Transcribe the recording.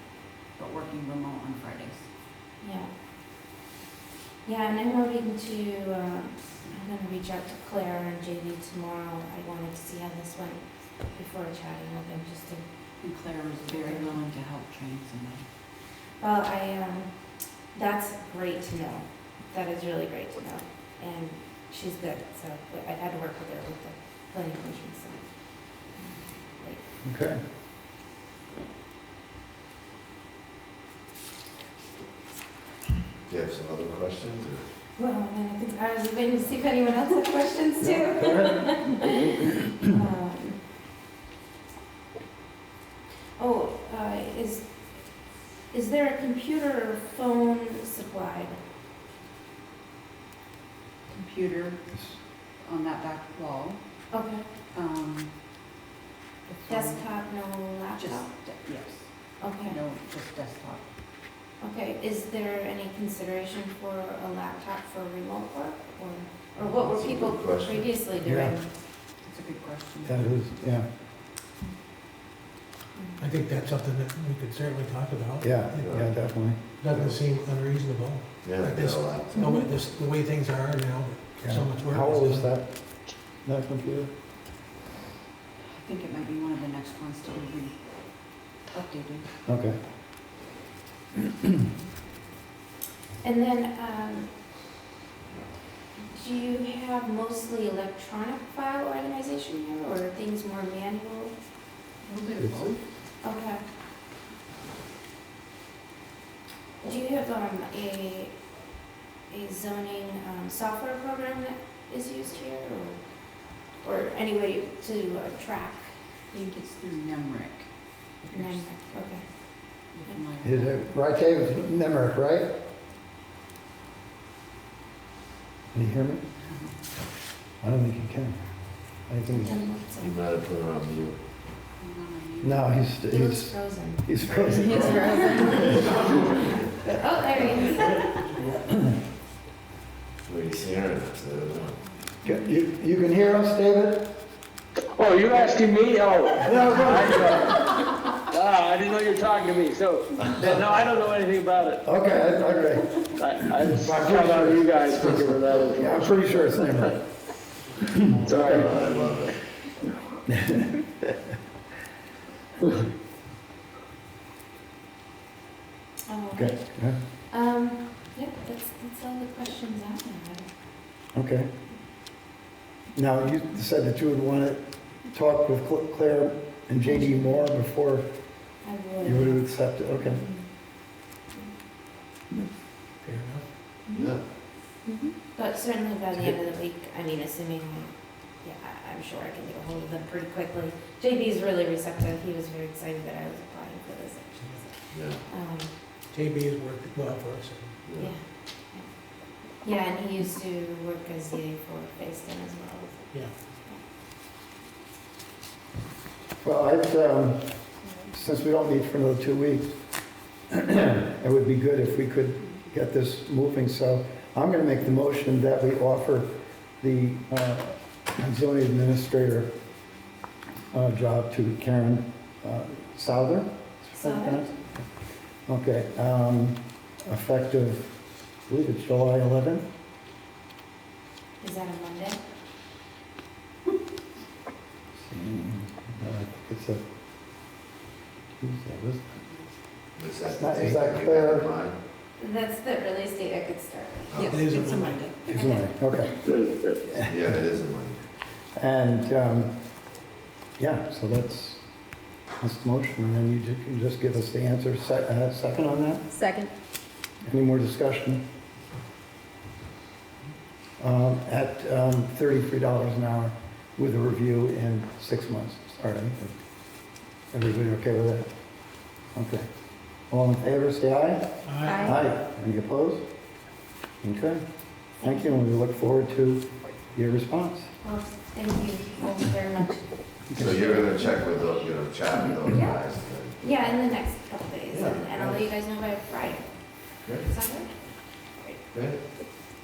working remote on Fridays. Yeah. Yeah, and I'm hoping to, uh, I'm gonna reach out to Claire and JD tomorrow. I wanted to see how this went before chatting with them, just to, And Claire was very willing to help train somebody. well, I, um, that's great to know. That is really great to know. And she's good, so but I've had to work with her with the planning commission, so. Okay. Do you have some other questions? or- Well, and I think I was waiting to see if anyone else had questions Yeah, too. go ahead. Um, Oh, uh, is, is there a computer or phone supplied? Computer on that back wall, Okay. um. the phone, Desktop, no Just, laptop? de- yes, Okay, no, just desktop. okay. Is there any consideration for a laptop for remote work? Or, or what were That's a good people question. previously Yeah. doing? It's a good That question. is, yeah, Mm-hmm. I think that's something that we could certainly talk about. yeah, yeah, definitely. Doesn't seem unreasonable. Yeah, This- no, I- The way, this, the way things are now, Yeah. so much work. How old is done. that, that computer? I think it might be one of the next ones to be updated. Okay. And then, um, do you have mostly electronic file organization here or are things more manual? We'll do It's- both. Okay. Do you have, um, a, a zoning, um, software program that is used here, or, or any way to uh, track? I think it's through Nemrick. if and you're then- s- Okay, if you're familiar Is with it, right, Dave, Nemrick, right? Can you hear me? Uh-huh. I don't think you can. I think, he's- Then what's it? You might have put it on mute. that. no, he's, He looks he's, frozen. he's frozen. Oh, there he is. We hear it, so, no. You, you can hear us, David? Oh, you're asking me? Oh, No, no. ah, I didn't know you were talking to me. So, no, I don't know anything about it. Okay, okay. I, I just found out you guys figured it out. Yeah, I'm pretty sure it's Nemrick. It's all right. I love it. Oh, Okay, yeah, Um, yeah, that's, that's all the questions I have. okay. Now, you said that you would want to talk with Cl- Claire and JD Moore before I you would would. have accepted, okay. Fair enough. Yeah, Mm-hmm. But certainly by the end of the week, I mean, assuming, yeah, I- I'm sure I can get a hold of them pretty quickly. JB's really receptive, he was very excited that I was applying for this, actually. yeah, Um, JB has worked well for us. yeah. yeah. Yeah, and he used to work as ZA for Facein as well. Yeah. Well, I've, um, since we don't meet for another two weeks, it would be good if we could get this moving, so I'm gonna make the motion that we offer the uh, zoning administrator uh, job to Karen uh, Souther. Souther. Okay, um, effective, I believe it's July 11th? Is that a Monday? Uh, It's a, Tuesday, isn't it? Is that Is the that- is date that you have in clear? mind? That's the earliest date I could start. Yes, It is a it's a Monday. Monday. It's Monday, okay. Yeah, it is in mind. And, um, yeah, so that's, that's the motion, and then you ju- you just give us the answer, Se- uh, second on that? Second. Any more discussion? Um, At um, $33 an hour with a review in six months, all right? Everybody okay with that? Okay. All in favor, say aye. I, Aye. Any opposed? Okay, thank you, and we look forward to your response. Well, thank you both very much. So you're gonna check with those, you know, chat with those Yeah. guys. then. Yeah, in the next couple days, Yeah. and and I'll let you guys know by Friday. Great. Is that good? Great.